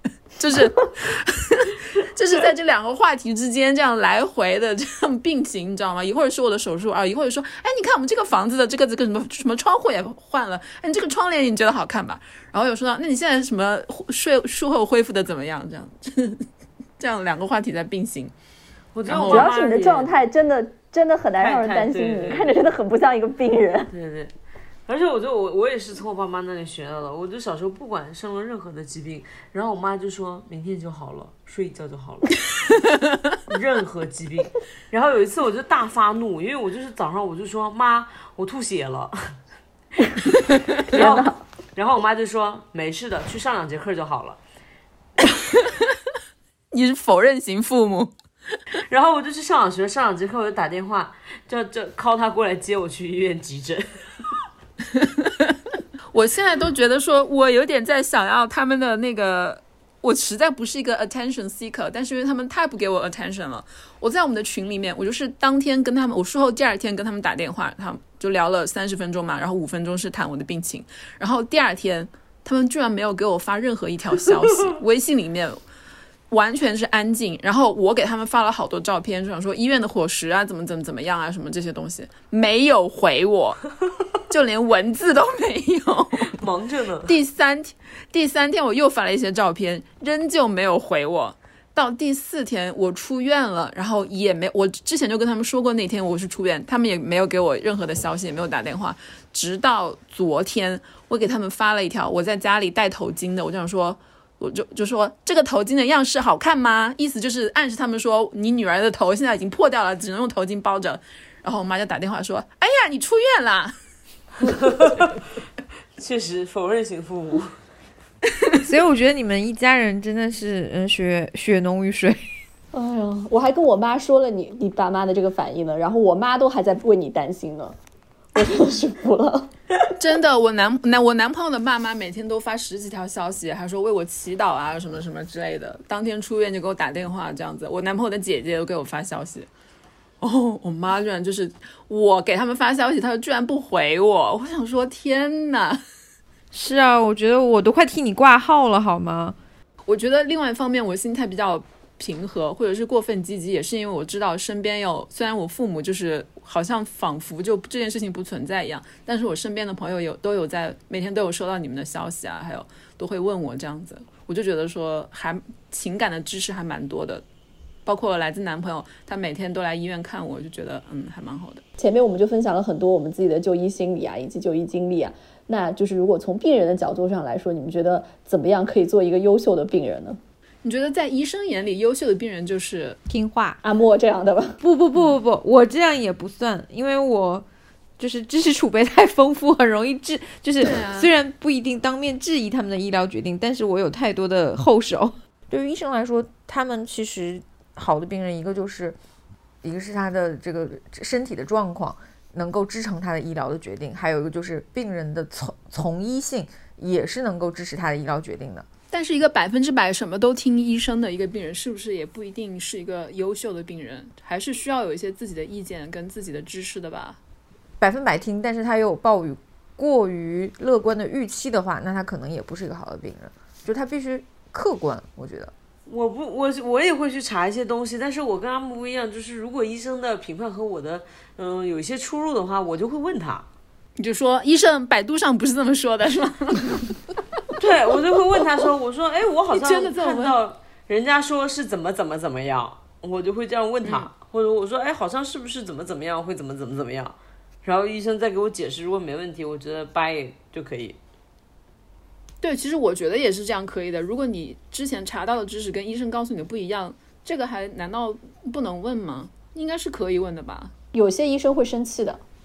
就是 就是在这两个话题之间这样来回的这样并行，你知道吗？一会儿说我的手术啊，一会儿说，哎，你看我们这个房子的这个这个什么什么窗户也换了，哎，你这个窗帘你觉得好看吧？然后又说到，那你现在什么睡术后恢复的怎么样？这样 这样两个话题在并行。我觉得主要是你的状态真的真的很难让人担心你，太太对对看着真的很不像一个病人。对对，而且我觉得我我也是从我爸妈那里学到的。我就小时候不管生了任何的疾病，然后我妈就说明天就好了，睡一觉就好了，任何疾病。然后有一次我就大发怒，因为我就是早上我就说妈，我吐血了，然后然后我妈就说没事的，去上两节课就好了。你是否认型父母？然后我就去上网学，上两节课我就打电话叫叫 call 他过来接我去医院急诊。我现在都觉得说，我有点在想要他们的那个，我实在不是一个 attention seeker，但是因为他们太不给我 attention 了，我在我们的群里面，我就是当天跟他们，我术后第二天跟他们打电话，他们就聊了三十分钟嘛，然后五分钟是谈我的病情，然后第二天他们居然没有给我发任何一条消息，微信里面。完全是安静，然后我给他们发了好多照片，就想说医院的伙食啊，怎么怎么怎么样啊，什么这些东西，没有回我，就连文字都没有。忙着呢。第三天，第三天我又发了一些照片，仍旧没有回我。到第四天我出院了，然后也没，我之前就跟他们说过那天我是出院，他们也没有给我任何的消息，也没有打电话。直到昨天，我给他们发了一条我在家里戴头巾的，我就想说。我就就说这个头巾的样式好看吗？意思就是暗示他们说你女儿的头现在已经破掉了，只能用头巾包着。然后我妈就打电话说：“哎呀，你出院啦！”确实否认型父母。所以我觉得你们一家人真的是嗯血血浓于水。哎呀，我还跟我妈说了你你爸妈的这个反应呢，然后我妈都还在为你担心呢。我真的是服了，真的，我男男我男朋友的爸妈每天都发十几条消息，还说为我祈祷啊什么什么之类的。当天出院就给我打电话这样子，我男朋友的姐姐都给我发消息。哦，我妈居然就是我给他们发消息，她居然不回我，我想说天呐。是啊，我觉得我都快替你挂号了好吗？我觉得另外一方面，我心态比较。平和，或者是过分积极，也是因为我知道身边有，虽然我父母就是好像仿佛就这件事情不存在一样，但是我身边的朋友有都有在每天都有收到你们的消息啊，还有都会问我这样子，我就觉得说还情感的知识还蛮多的，包括来自男朋友，他每天都来医院看我，就觉得嗯还蛮好的。前面我们就分享了很多我们自己的就医心理啊，以及就医经历啊，那就是如果从病人的角度上来说，你们觉得怎么样可以做一个优秀的病人呢？你觉得在医生眼里，优秀的病人就是听话阿莫这样的吧？不不不不不，我这样也不算，因为我就是知识储备太丰富，很容易质，就是虽然不一定当面质疑他们的医疗决定，但是我有太多的后手。对于医生来说，他们其实好的病人，一个就是一个是他的这个身体的状况能够支撑他的医疗的决定，还有一个就是病人的从从医性也是能够支持他的医疗决定的。但是一个百分之百什么都听医生的一个病人，是不是也不一定是一个优秀的病人？还是需要有一些自己的意见跟自己的知识的吧？百分百听，但是他又抱有过于乐观的预期的话，那他可能也不是一个好的病人。就他必须客观，我觉得。我不，我我也会去查一些东西，但是我跟阿木不一样，就是如果医生的评判和我的嗯有一些出入的话，我就会问他。你就说医生，百度上不是这么说的，是吗？对，我就会问他说：“我说，哎，我好像看到人家说是怎么怎么怎么样，我就会这样问他，或者我说，哎，好像是不是怎么怎么样会怎么怎么怎么样，然后医生再给我解释，如果没问题，我觉得 buy 就可以。对，其实我觉得也是这样可以的。如果你之前查到的知识跟医生告诉你的不一样，这个还难道不能问吗？应该是可以问的吧？有些医生会生气的。”